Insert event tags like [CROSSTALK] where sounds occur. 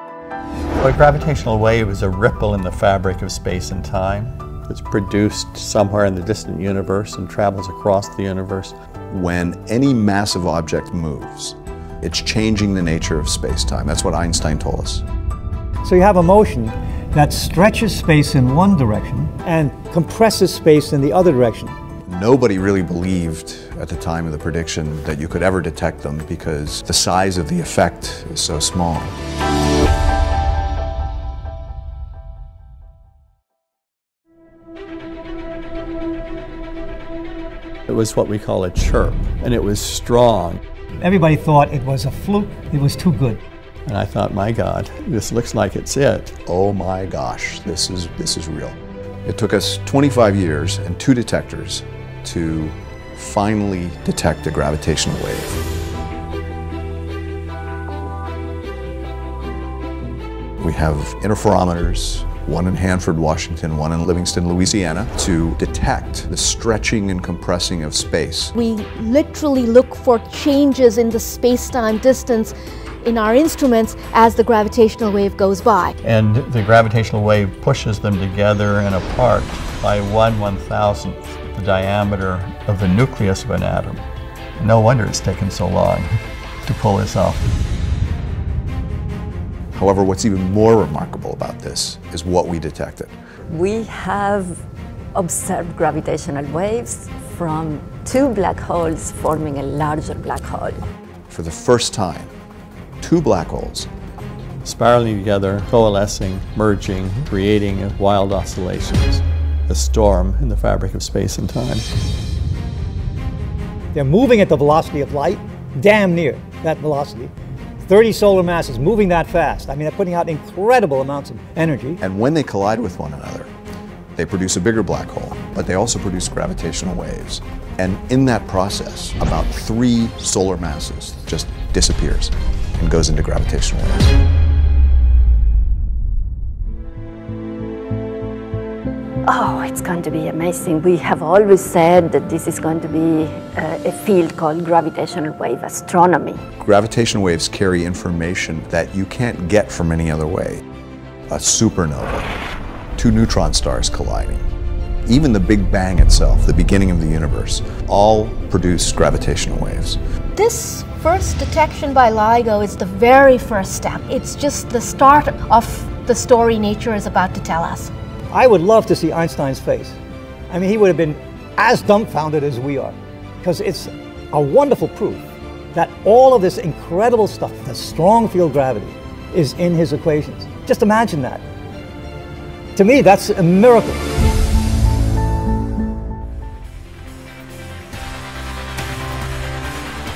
A gravitational wave is a ripple in the fabric of space and time. It's produced somewhere in the distant universe and travels across the universe. When any massive object moves, it's changing the nature of space-time. That's what Einstein told us. So you have a motion that stretches space in one direction and compresses space in the other direction. Nobody really believed at the time of the prediction that you could ever detect them because the size of the effect is so small. It was what we call a chirp, and it was strong. Everybody thought it was a fluke, it was too good. And I thought, my God, this looks like it's it. Oh my gosh, this is, this is real. It took us 25 years and two detectors to finally detect a gravitational wave. We have interferometers, one in Hanford, Washington, one in Livingston, Louisiana, to detect the stretching and compressing of space. We literally look for changes in the space-time distance in our instruments as the gravitational wave goes by. And the gravitational wave pushes them together and apart by one one thousandth the diameter of the nucleus of an atom. No wonder it's taken so long [LAUGHS] to pull this off. However, what's even more remarkable about this is what we detected. We have observed gravitational waves from two black holes forming a larger black hole. For the first time, two black holes spiraling together, coalescing, merging, creating wild oscillations, a storm in the fabric of space and time. They're moving at the velocity of light, damn near that velocity. 30 solar masses moving that fast. I mean, they're putting out incredible amounts of energy. And when they collide with one another, they produce a bigger black hole, but they also produce gravitational waves. And in that process, about three solar masses just disappears and goes into gravitational waves. Oh, it's going to be amazing. We have always said that this is going to be uh, a field called gravitational wave astronomy. Gravitational waves carry information that you can't get from any other way. A supernova, two neutron stars colliding, even the Big Bang itself, the beginning of the universe, all produce gravitational waves. This first detection by LIGO is the very first step. It's just the start of the story nature is about to tell us. I would love to see Einstein's face. I mean, he would have been as dumbfounded as we are, because it's a wonderful proof that all of this incredible stuff, the strong field gravity, is in his equations. Just imagine that. To me, that's a miracle.